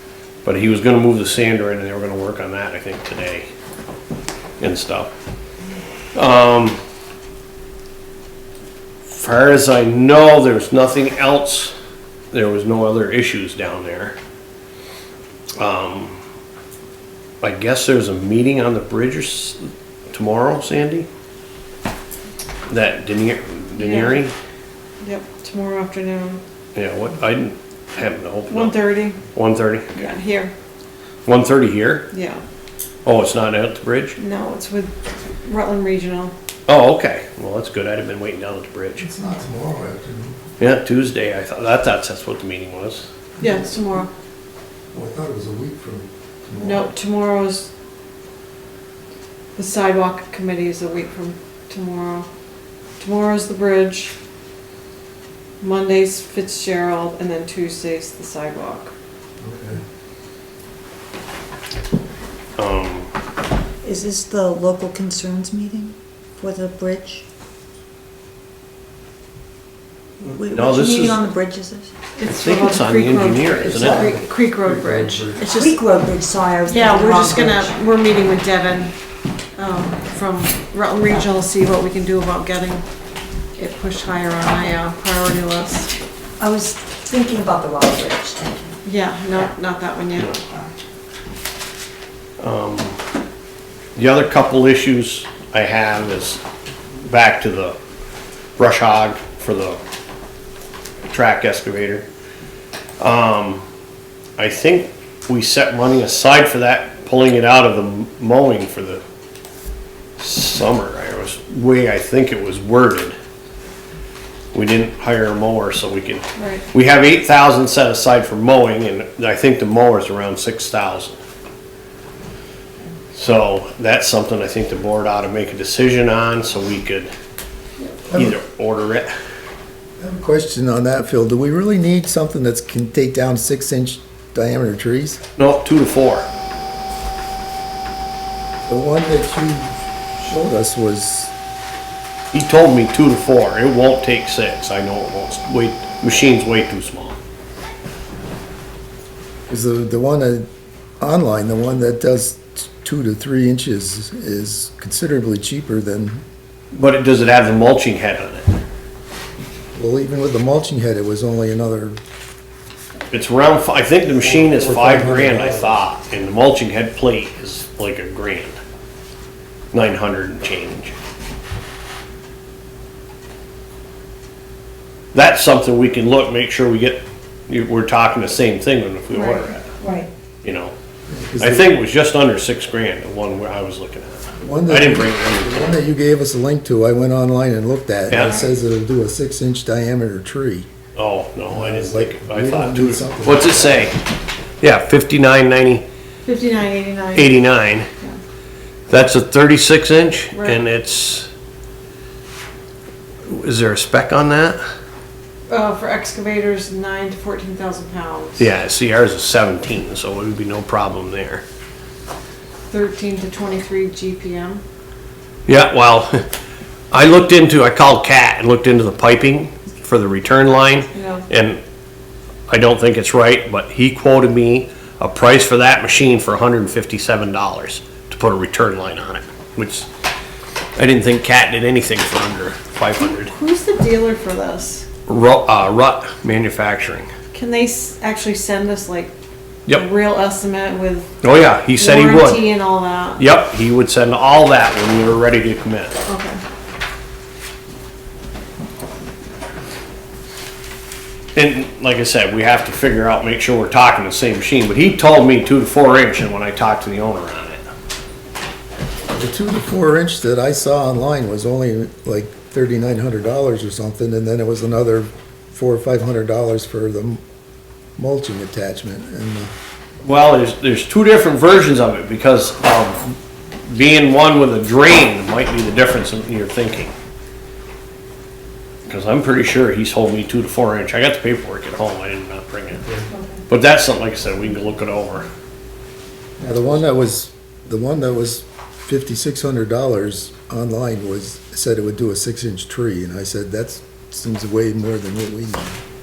But he was gonna move the sander in and they were gonna work on that, I think, today and stuff. Um, far as I know, there's nothing else, there was no other issues down there. Um, I guess there's a meeting on the bridge or s- tomorrow, Sandy? That Denier, Denieri? Yep, tomorrow afternoon, Yeah, what, I didn't have the open. one thirty, One thirty, yeah, here, one thirty here? yeah. Oh, it's not at the bridge? No, it's with Rutland Regional. Oh, okay, well, that's good, I'd have been waiting down at the bridge. It's not tomorrow afternoon. Yeah, Tuesday, I thought, I thought that's what the meeting was. Yeah, it's tomorrow. Well, oh, I thought it was a week from tomorrow. No, tomorrow's, the sidewalk committee is a week from tomorrow. Tomorrow's the bridge. Monday's Fitzgerald, and then Tuesday's the sidewalk. Okay. Um, Is this the local concerns meeting for the bridge? Wh- No, Which this meeting is- on the bridge is this? It's think about it's the on the Creek Road- engineer, it's isn't the it? Creek- Creek Road Bridge. It's just. Creek Road Bridge, sorry, I was. Yeah, thinking we're wrong just gonna, bridge. we're meeting with Devin, um, from Rutland Regional, see what we can do about getting it pushed higher on my uh, priority list. I was thinking about the wrong bridge, thank you. Yeah, no, not that one yet. Um, The other couple issues I have is back to the brush hog for the track excavator. Um, I think we set money aside for that, pulling it out of the mowing for the summer. I was, way I think it was worded. We didn't hire a mower, so we could. Right. We have eight thousand set aside for mowing, and I think the mower's around six thousand. So that's something I think the board ought to make a decision on, so we could either order it. I have a question on that, Phil. Do we really need something that's can take down six inch diameter trees? No, two to four. The one that you showed us was, He told me two to four. It won't take six. I know it won't. Wait, machine's way too small. is the, the one that, online, the one that does t- two to three inches is considerably cheaper than, But it, does it have the mulching head on it? well, even with the mulching head, it was only another, It's around, fi- I think the machine is Or five $500. grand, I thought, and the mulching head plate is like a grand. Nine hundred and change. That's something we can look, make sure we get, you- we're talking the same thing when if we order Right. it, Right. you know? Is I the- think it was just under six grand, the one where I was looking at. One I that, didn't bring it the one that you gave us a link to, I went online and looked at, and Yeah. it says it'll do a six inch diameter tree. Oh, no, I didn't Like, think, it- I we thought don't two, need something. what's it say? Yeah, fifty-nine ninety, Fifty-nine eighty-nine, eighty-nine. That's a thirty-six inch Right. and it's, is there a spec on that? uh, for excavators, nine to fourteen thousand pounds. Yeah, see ours is seventeen, so it would be no problem there. Thirteen to twenty-three GPM. Yeah, well, I looked into, I called Cat and looked into the piping for the return line. Yeah. And I don't think it's right, but he quoted me a price for that machine for hundred and fifty-seven dollars to put a return line on it, which I didn't think Cat did anything for under five hundred. Who's the dealer for this? Rut, uh, Rut Manufacturing. Can they s- actually send us like a Yep. real estimate with Oh, yeah, he said he warranty would. and all that? Yep, he would send all that when we were ready to commit. Okay. And like I said, we have to figure out, make sure we're talking the same machine, but he told me two to four inch and when I talked to the owner on it. The two to four inch that I saw online was only like thirty-nine hundred dollars or something, and then it was another four or five hundred dollars for the m- mulching attachment, and uh, Well, there's, there's two different versions of it because, um, being one with a drain might be the difference in your thinking. Cause I'm pretty sure he's holding me two to four inch. I got the paperwork at home. I did not bring it. But that's something, like I said, we can look it over. now uh, the one that was, the one that was fifty-six hundred dollars online was, said it would do a six-inch tree, and I said, that's, seems way more than what we need.